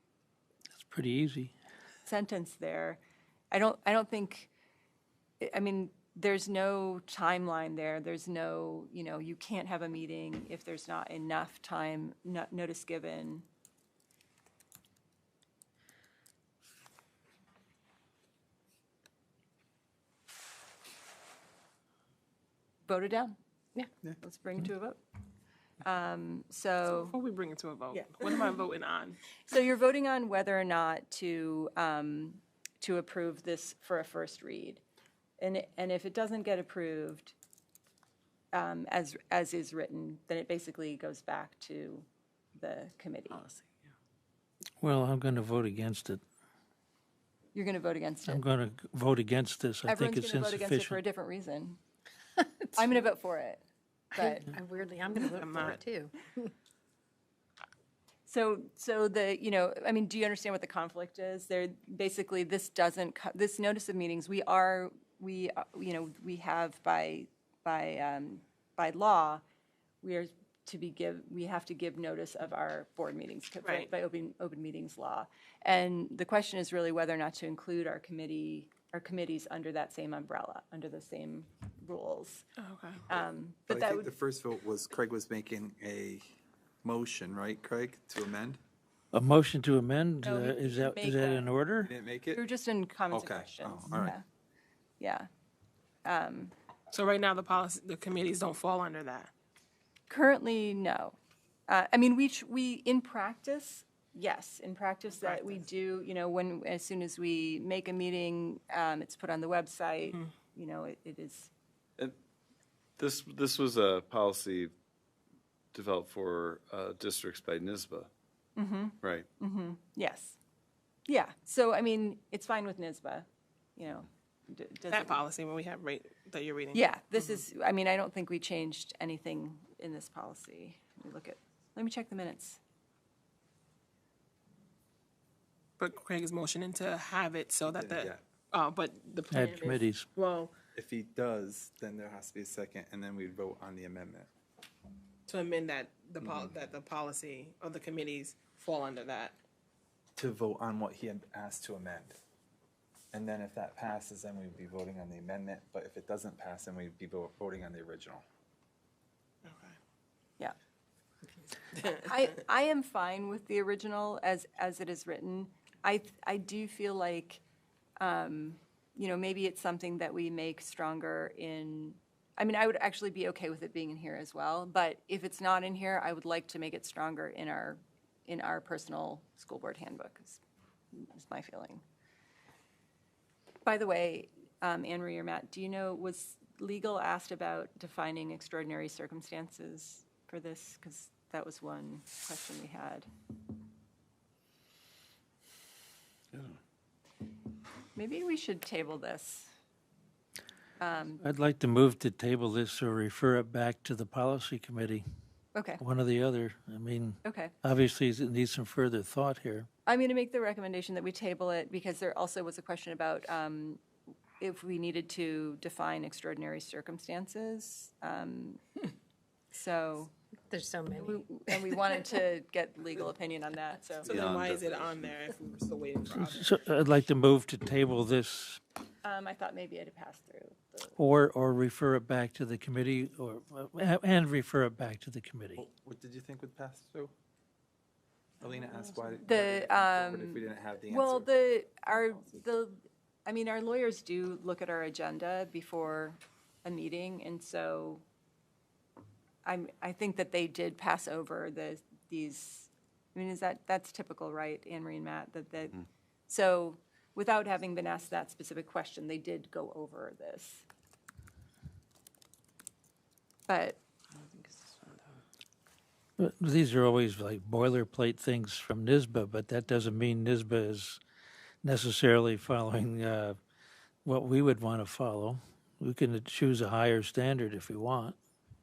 It's pretty easy. sentence there. I don't, I don't think, I- I mean, there's no timeline there. There's no, you know, you can't have a meeting if there's not enough time, no- notice given. Voted down. Yeah. Let's bring it to a vote. Um, So. Before we bring it to a vote, Yeah. what am I voting on? So you're voting on whether or not to, um, to approve this for a first read. And, and if it doesn't get approved, um, as, as is written, then it basically goes back to the committee. Well, I'm going to vote against it. You're going to vote against I'm it. going to vote against this. I think Everyone's it's going to vote against it for a insufficient. different reason. I'm going to vote for it, but. I Weirdly, I'm going to vote I'm for not. it too. So, so the, you know, I mean, do you understand what the conflict is? There, basically, this doesn't, co- this notice of meetings, we are, we, uh, you know, we have by, by, um, by law, we are to be give, we have to give notice of our board meetings to- by Right. by open, open meetings law. And the question is really whether or not to include our committee, our committees under that same umbrella, under the same rules. Okay. Um, But Uh, But I that think the would, first vote was Craig was making a motion, right, Craig, to amend? A motion to amend, No, uh, we is that, make is that a- in order? Didn't make we were it? just in comments and Okay. questions. Oh, all right. Yeah. Yeah. So right now, the policy, the committees don't fall under that. Currently, no. Uh, I mean, we, tr- we, in practice, yes, in practice that we do, you know, when, as soon as we make a meeting, um, it's put on the website, you know, it it is, This, this was a policy developed for uh, districts by NISBA. Right. yes. Yeah, so, I mean, it's fine with NISBA, you know. d- doesn't- That policy when we have rate that you're reading. Yeah, this is, I mean, I don't think we changed anything in this policy. Let me look at, let me check the minutes. But Craig is motioning to have it so that the, Yeah. oh, but the plan Add is- committees. Well, If he does, then there has to be a second, and then we vote on the amendment. to amend that, the pol, that the policy of the committees fall under that. To vote on what he had asked to amend. And then if that passes, then we'd be voting on the amendment, but if it doesn't pass, then we'd be vo- voting on the original. Yeah. I, I am fine with the original as, as it is written. I, I do feel like, um, you know, maybe it's something that we make stronger in, I mean, I would actually be okay with it being in here as well, but if it's not in here, I would like to make it stronger in our, in our personal school board handbook, is, is my feeling. By the way, um, Anne Marie or Matt, do you know, was legal asked about defining extraordinary circumstances for this? Because that was one question we had. Maybe we should table this. I'd like to move to table this or refer it back to the policy committee, Okay, one or the other. I mean, okay. obviously, it needs some further thought here. I'm going to make the recommendation that we table it because there also was a question about um, if we needed to define extraordinary circumstances. Um, So, There's so many. we- and we wanted to get legal opinion on that, so. So then Beyond why is it on there if we're still waiting for? others? So I'd like to move to table this Um, I thought maybe it had passed through. the- or, or refer it back to the committee or, uh, and refer it back to the committee. What did you think would pass through? Alina asked why. why The, did it come forward If we didn't have the answer. Well, the, our, the, I mean, our lawyers do look at our agenda before a meeting, and so I'm, I think that they did pass over the, these, I mean, is that, that's typical, right, Anne Marie and Matt, that, Mm-hmm. that, so without having been asked that specific question, they did go over this. But But These are always like boilerplate things from NISBA, but that doesn't mean NISBA is necessarily following uh, what we would want to follow. We can choose a higher standard if we want.